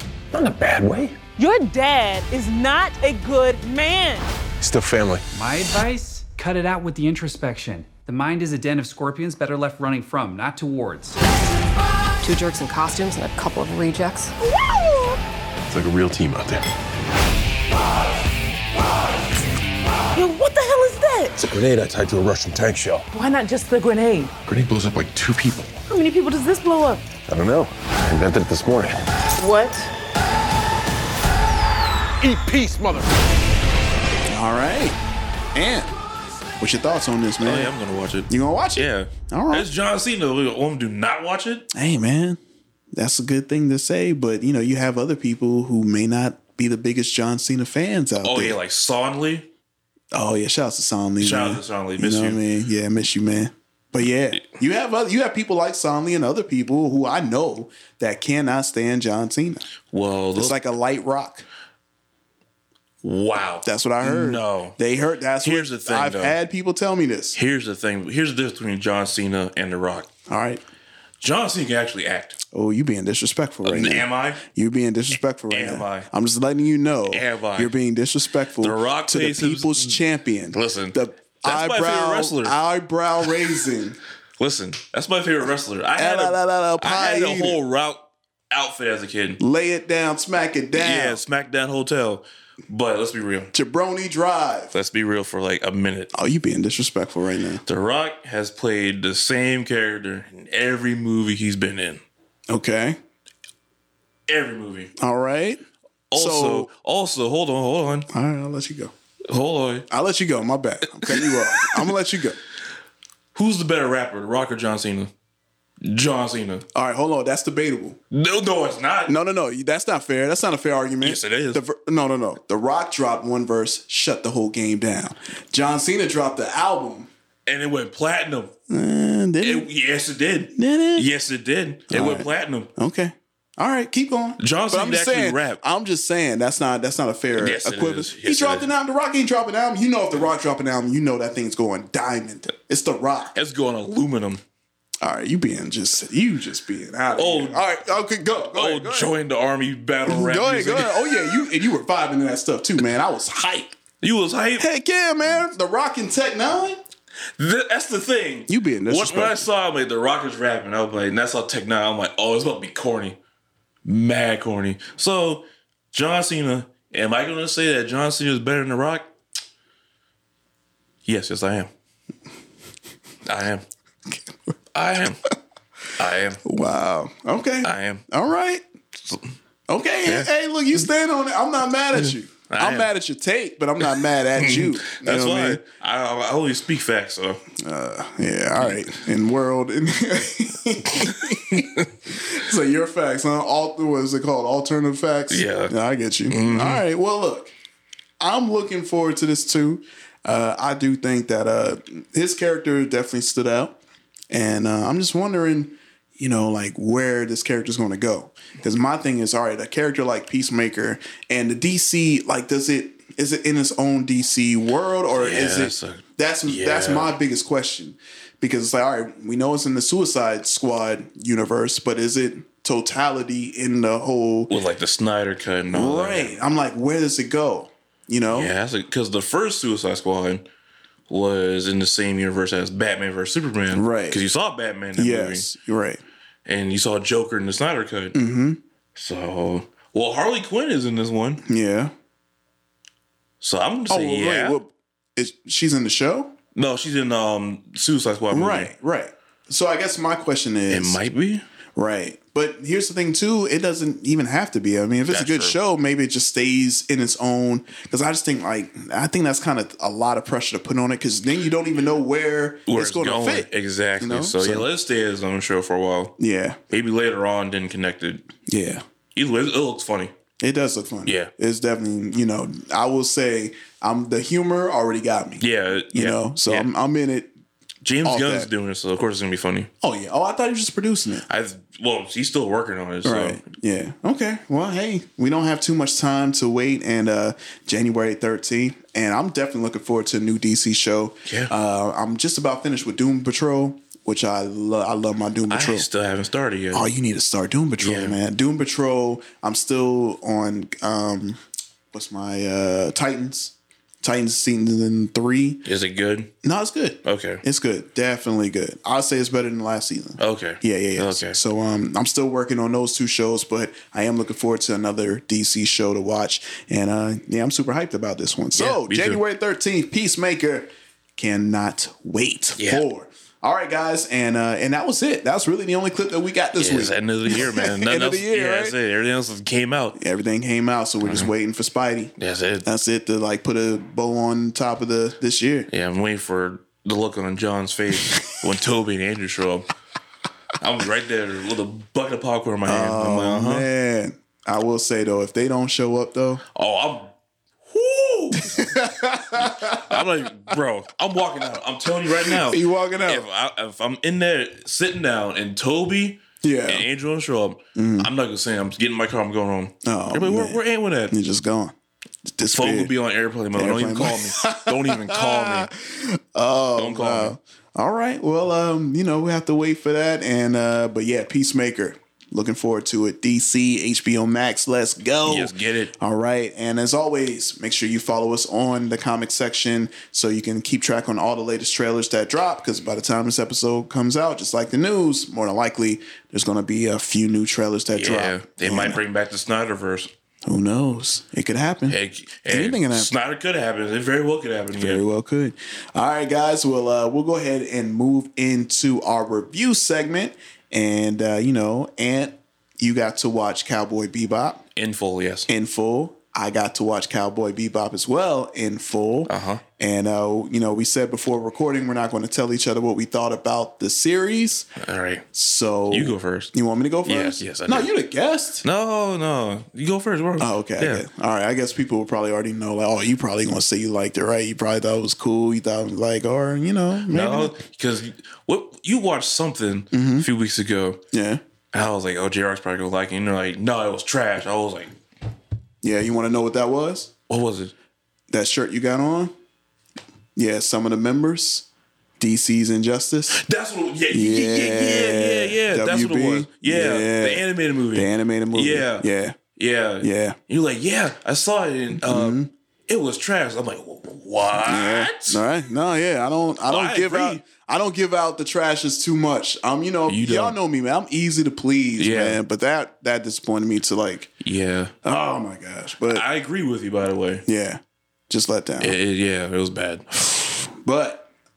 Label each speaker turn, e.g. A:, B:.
A: Not in a bad way.
B: Your dad is not a good man.
A: Still family.
C: My advice? Cut it out with the introspection. The mind is a den of scorpions better left running from, not towards.
D: Two jerks in costumes and a couple of rejects.
A: It's like a real team out there.
B: Yo, what the hell is that?
A: It's a grenade I tied to a Russian tank shell.
B: Why not just the grenade?
A: Grenade blows up like two people.
B: How many people does this blow up?
A: I don't know. I invented it this morning.
B: What?
A: Eat peace, mother.
E: All right, and what's your thoughts on this,
F: Oh,
E: man?
F: yeah, I'm gonna watch it.
E: You gonna watch it?
F: Yeah.
E: All right.
F: That's John Cena. Like, Oh, do not watch it.
E: hey man that's a good thing to say but you know you have other people who may not be the biggest john cena fans out
F: Oh
E: there
F: yeah, like Sonley.
E: oh yeah shout out to son lee
F: Shout out
E: man.
F: to Son Lee.
E: you
F: Miss
E: know
F: you.
E: what i mean yeah I miss you man but yeah you have other you have people like son lee and other people who i know that cannot stand john cena
F: Well,
E: it's like a light rock
F: wow.
E: that's what i heard
F: No.
E: they heard that's
F: Here's
E: what
F: the thing,
E: i've
F: though.
E: had people tell me this
F: Here's the thing. Here's the difference between John Cena and The Rock.
E: all right
F: John Cena can actually act.
E: oh you being disrespectful right now
F: Am I?
E: You being disrespectful right
F: Am
E: now.
F: I?
E: am just letting you know.
F: Am I?
E: You're being disrespectful
F: The Rock
E: to the
F: faces-
E: people's champion.
F: Listen,
E: the
F: that's my favorite
E: eyebrow
F: wrestler.
E: eyebrow raising.
F: Listen, that's my favorite wrestler. I had a,
E: la, la, la, la,
F: I had
E: pie
F: a
E: eater.
F: whole route outfit as a kid.
E: Lay it down, smack it down.
F: Yeah, SmackDown Hotel. But let's be real.
E: Jabroni drive.
F: Let's be real for like a minute.
E: Oh, you being disrespectful right now.
F: The Rock has played the same character in every movie he's been in.
E: Okay.
F: Every movie.
E: All right.
F: Also,
E: So-
F: also, hold on, hold on,
E: All right, I'll let you go.
F: hold on.
E: I'll let you go. My bad. I'm cutting you off. I'm gonna let you go.
F: Who's the better rapper, The Rock or John Cena? John Cena.
E: All right, hold on. That's debatable.
F: No, no, it's not.
E: No, no, no. That's not fair. That's not a fair argument.
F: Yes, it is.
E: The ver- no, no, no. The Rock dropped one verse, shut the whole game down. John Cena dropped the album.
F: And it went platinum.
E: Uh, did
F: It- yes, it did.
E: Did it?
F: Yes, it did. It
E: All
F: went
E: right.
F: platinum.
E: Okay. All right, keep going.
F: John
E: But I'm
F: Cena
E: just
F: actually
E: saying,
F: rap.
E: I'm just saying that's not that's not a fair
F: Yes, it
E: equivalence.
F: is. Yes,
E: he
F: it
E: dropped
F: is.
E: an album. The Rock ain't dropping an album. You know if the Rock dropping an album, you know that thing's going diamond. It's the Rock.
F: It's going aluminum.
E: All right, you being just you just being out. Of
F: Oh.
E: here. all right, okay, go. go,
F: Oh,
E: ahead, go ahead.
F: join the army battle rap.
E: Go ahead,
F: music.
E: go ahead. Oh yeah, you and you were vibing to that stuff too, man. I was hyped.
F: You was hype.
E: Heck yeah, man. The Rock and Tech Nine.
F: Th- that's the thing.
E: You being
F: When- When I
E: disrespectful.
F: saw I'm like the Rockers rapping, I was like, and that's how Tech Nine. I'm like, oh, it's about to be corny, mad corny. So John Cena, am I going to say that John Cena is better than the Rock? Yes, yes, I am. I am. I am. I am.
E: Wow. Okay.
F: I am.
E: All right. Okay.
F: Yeah.
E: Hey, look, you stand on it. I'm not mad at you.
F: I
E: I'm
F: am.
E: mad at your take, but I'm not mad at you. You
F: That's
E: know what
F: why
E: I
F: I,
E: mean?
F: I, only speak facts. So
E: Yeah, all right. In world, in so your facts, huh? All what is it called? Alternative facts.
F: Yeah. Mm-hmm.
E: I get you. All right. Well, look, I'm looking forward to this too. Uh, I do think that uh, his character definitely stood out, and uh, I'm just wondering, you know, like where this character's going to go. Because my thing is, all right, a character like Peacemaker and the DC, like, does it? Is it in its own DC world, or is
F: Yeah,
E: it?
F: that's a-
E: That's that's
F: Yeah.
E: my biggest question because it's like, all right, we know it's in the Suicide Squad universe, but is it totality in the whole?
F: with like the Snyder cut and all that.
E: Right. I'm like, where does it go? You know?
F: Yeah, that's because the first Suicide Squad was in the same universe as Batman versus Superman,
E: Right.
F: Because you saw Batman in that
E: Yes, you're right.
F: movie, and you saw Joker in the Snyder Cut.
E: Mm-hmm.
F: So, well, Harley Quinn is in this one,
E: Yeah.
F: so I'm gonna
E: Oh,
F: say
E: well,
F: yeah.
E: right. Well, is, she's in the show,
F: no, she's in um Suicide Squad, movie.
E: right? Right. So I guess my question
F: It
E: is,
F: might be.
E: right? But here's the thing too: it doesn't even have to be. I mean, if it's
F: That's
E: a good
F: true.
E: show, maybe it just stays in its own. Because I just think like I think that's kind of a lot of pressure to put on it. Because then you don't even know where,
F: Where
E: it's, going to fit.
F: exactly?
E: you know?
F: So, yeah,
E: So-
F: let's stay as on show for a while.
E: Yeah,
F: Maybe later on, then connected.
E: yeah.
F: Either way, it looks funny.
E: It does look funny.
F: Yeah.
E: it's definitely you know I will say I'm the humor already got me.
F: Yeah,
E: you
F: yeah,
E: know, so
F: yeah.
E: I'm, I'm in it.
F: James
E: all
F: Gunn's
E: that.
F: doing it, so of course it's gonna be funny.
E: Oh yeah. Oh, I thought he was just producing it.
F: I well, he's still working on it. So.
E: Right. Yeah. Okay. Well, hey, we don't have too much time to wait, and uh, January 13th, and I'm definitely looking forward to a new DC show.
F: Yeah.
E: Uh, I'm just about finished with Doom Patrol, which I love. I love my Doom
F: I
E: Patrol.
F: still haven't started yet.
E: oh, you need to start Doom Patrol,
F: Yeah.
E: man. Doom Patrol. I'm still on. Um, what's my uh, Titans? Titans season three.
F: Is it good?
E: No, it's good.
F: Okay.
E: It's good. Definitely good. I'll say it's better than last season.
F: Okay.
E: Yeah, yeah, yeah.
F: Okay.
E: So um, I'm still working on those two shows, but I am looking forward to another DC show to watch. And uh, yeah, I'm super hyped about this one. So
F: Yeah, me too.
E: January 13th, Peacemaker. Cannot wait
F: Yeah.
E: for. All right, guys, and uh, and that was it. That was really the only clip that we got this
F: Yeah,
E: week.
F: it's end of the year, man. Nothing
E: End of
F: else,
E: the year,
F: yeah,
E: right?
F: that's it. Everything else came out.
E: Everything came out, so we're
F: Mm-hmm.
E: just waiting for Spidey.
F: That's it.
E: That's it to like put a bow on top of the this year.
F: yeah, I'm waiting for the look on John's face when Toby and Andrew show up. I'm right there with a bucket of popcorn in my hand. I'm like,
E: Oh,
F: uh-huh.
E: Man, I will say though, if they don't show up though,
F: Oh, I'm. Whoo! I'm like, bro, I'm walking out. I'm telling you right now.
E: You walking out.
F: If, I, if I'm in there sitting down and Toby
E: Yeah. Mm.
F: and Andrew don't show up, I'm not gonna say I'm getting in my car. I'm going home.
E: Oh,
F: Everybody, where,
E: man.
F: where Ant went at?
E: you're just gone. Just
F: Phone will
E: disappeared.
F: be on airplane mode. Don't even call
E: Airplane
F: me. Don't even call me.
E: Oh,
F: Don't call
E: wow.
F: me.
E: All right. Well, um, you know, we have to wait for that. And uh, but yeah, Peacemaker. Looking forward to it. DC, HBO Max, let's go.
F: Yes, get it.
E: All right. And as always, make sure you follow us on the comic section so you can keep track on all the latest trailers that drop. Because by the time this episode comes out, just like the news, more than likely, there's going to be a few new trailers that
F: Yeah,
E: drop.
F: they
E: And
F: might bring back the Snyderverse.
E: Who knows? It could happen.
F: Hey,
E: Anything
F: Anything
E: can happen.
F: Snyder could happen. It very well could happen.
E: Very
F: Yeah.
E: well could. All right, guys. Well, uh, we'll go ahead and move into our review segment. And, uh, you know, and you got to watch Cowboy Bebop
F: In full, yes.
E: in full. I got to watch Cowboy Bebop as well in full. Uh-huh. And uh, you know, we said before recording, we're not going to tell each other what we thought about the series.
F: All right.
E: So
F: you go first.
E: You want me to go first?
F: Yes, yes. I
E: no,
F: do.
E: you're the guest.
F: No, no. You go first, bro.
E: Oh, okay. Yeah. okay. All right. I guess people will probably already know. Like, oh, you probably going to say you liked it, right? You probably thought it was cool. You thought it was like, or you know, maybe
F: no, because what you watched something
E: Mhm.
F: a few weeks ago.
E: Yeah.
F: And I was like, oh, J-Rock's probably gonna like it. And you're like, no, it was trash. I was like,
E: Yeah, you want to know what that was?
F: What was it?
E: That shirt you got on? Yeah, some of the members. DC's Injustice.
F: That's what. Yeah, yeah, yeah, yeah, yeah. yeah. That's what it was. Yeah, the animated movie.
E: The animated movie.
F: Yeah.
E: Yeah.
F: yeah,
E: Yeah.
F: You're like, yeah, I saw it, and um, it was trash. I'm like, wh- what?
E: All right. No, yeah. I don't I don't
F: I
E: give
F: agree.
E: out I don't give out the trashes too much. Um, you know,
F: You
E: you all
F: don't.
E: know me, man. I'm easy to please,
F: Yeah.
E: man. But that that disappointed me to like,
F: Yeah.
E: oh my gosh. But
F: I agree with you, by the way.
E: yeah. Just let down.
F: It- it- yeah, it was bad.
E: But